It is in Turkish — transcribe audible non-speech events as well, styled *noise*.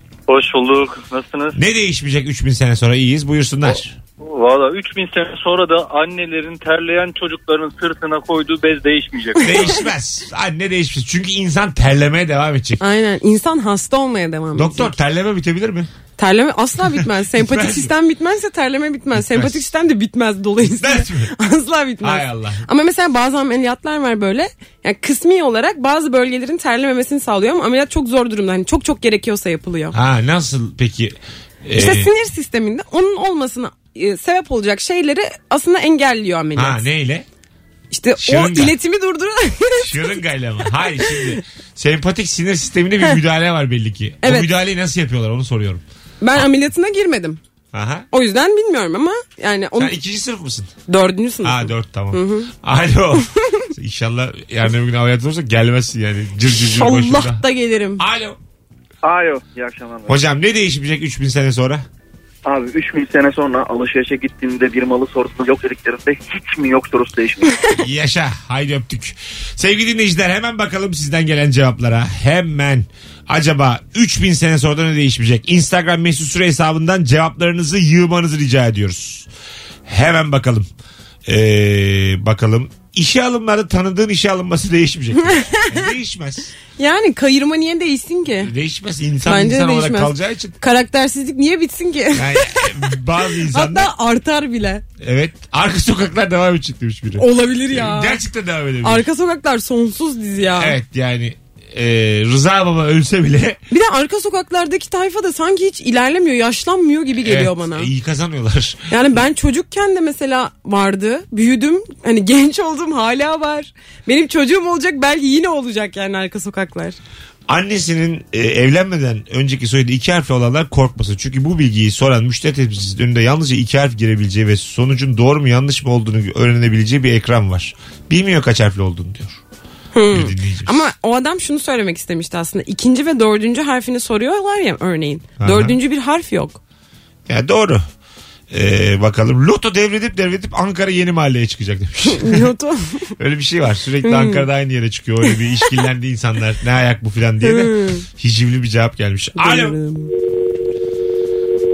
Hoş bulduk. Nasılsınız? Ne değişmeyecek 3000 sene sonra iyiyiz buyursunlar. Valla 3000 sene sonra da annelerin terleyen çocukların sırtına koyduğu *laughs* bez *laughs* değişmeyecek. Değişmez. Anne değişmez. Çünkü insan terlemeye devam edecek. Aynen. İnsan hasta olmaya devam edecek. Doktor terleme bitebilir mi? Terleme *laughs* asla bitmez. Sempatik Bitmez mi? sistem bitmezse terleme bitmez. Sempatik sistem de bitmez dolayısıyla. Bitmez mi? *laughs* asla bitmez. Hay Allah. Ama mesela bazı ameliyatlar var böyle. Yani kısmi olarak bazı bölgelerin terlememesini sağlıyor ama ameliyat çok zor durumda. Hani çok çok gerekiyorsa yapılıyor. Ha nasıl peki? İşte Ee, sinir sisteminde onun olmasına e, sebep olacak şeyleri aslında engelliyor ameliyat. ha *laughs* neyle? İşte Şırınga. o iletimi durduran *laughs* Şırıngayla mı? Hayır şimdi. Sempatik sinir sisteminde bir müdahale var belli ki. O Evet. müdahaleyi nasıl yapıyorlar onu soruyorum. Ben ameliyatına girmedim. Aha. O yüzden bilmiyorum ama yani onu Sen ikinci sınıf mısın? dördüncü sınıf. Ha dört tamam. *laughs* Alo. İnşallah yarın öbür gün ameliyat olursa gelmezsin yani. Cır cır cır Allah başında. da gelirim. Alo. Alo iyi akşamlar. Hocam ne değişmeyecek 3000 sene sonra? Abi 3000 sene sonra alışverişe gittiğimde bir malı sorusunu yok dediklerinde hiç mi yok sorusu *laughs* değişmiyor. Yaşa. Haydi öptük. Sevgili dinleyiciler hemen bakalım sizden gelen cevaplara. Hemen. Acaba 3000 sene sonra ne değişmeyecek? Instagram mesut süre hesabından cevaplarınızı yığmanızı rica ediyoruz. Hemen bakalım. Ee, bakalım. İşe alımlarda tanıdığın işe alınması *laughs* değişmeyecek. mi? E, değişmez. Yani kayırma niye değişsin ki? Değişmez. İnsan Bence insan olarak değişmez. kalacağı için. Karaktersizlik niye bitsin ki? Yani e, bazı insanlar Hatta artar bile. evet arka sokaklar devam edecek demiş biri. Olabilir ya. Gerçekten devam edebilir. Arka sokaklar sonsuz dizi ya. Evet yani e, Rıza Baba ölse bile Bir de arka sokaklardaki tayfa da sanki hiç ilerlemiyor, yaşlanmıyor gibi *laughs* Evet, geliyor bana. iyi kazanıyorlar. Yani ben çocukken de mesela vardı. Büyüdüm. Hani *laughs* genç oldum hala var. Benim çocuğum olacak belki yine olacak yani arka sokaklar. Annesinin e, evlenmeden önceki soyadı iki harfli olanlar korkmasın. Çünkü bu bilgiyi soran müşteri temsilcisinin önünde yalnızca iki harf girebileceği ve sonucun doğru mu yanlış mı olduğunu öğrenebileceği bir ekran var. Bilmiyor kaç harfli olduğunu diyor. Bir dinleyicimiz. Hmm. Ama o adam şunu söylemek istemişti aslında. İkinci ve dördüncü harfini soruyorlar ya örneğin. Aha. Dördüncü bir *laughs* harf yok. Ya doğru. Ee, bakalım. Loto devredip devredip Ankara yeni mahalleye çıkacak demiş. *laughs* Yotu. Öyle bir şey var. Hmm. Sürekli Ankara'da aynı yere çıkıyor. Öyle bir işkillendi insanlar. Ne ayak bu filan diye Hmm. de hicivli bir cevap gelmiş. Alo.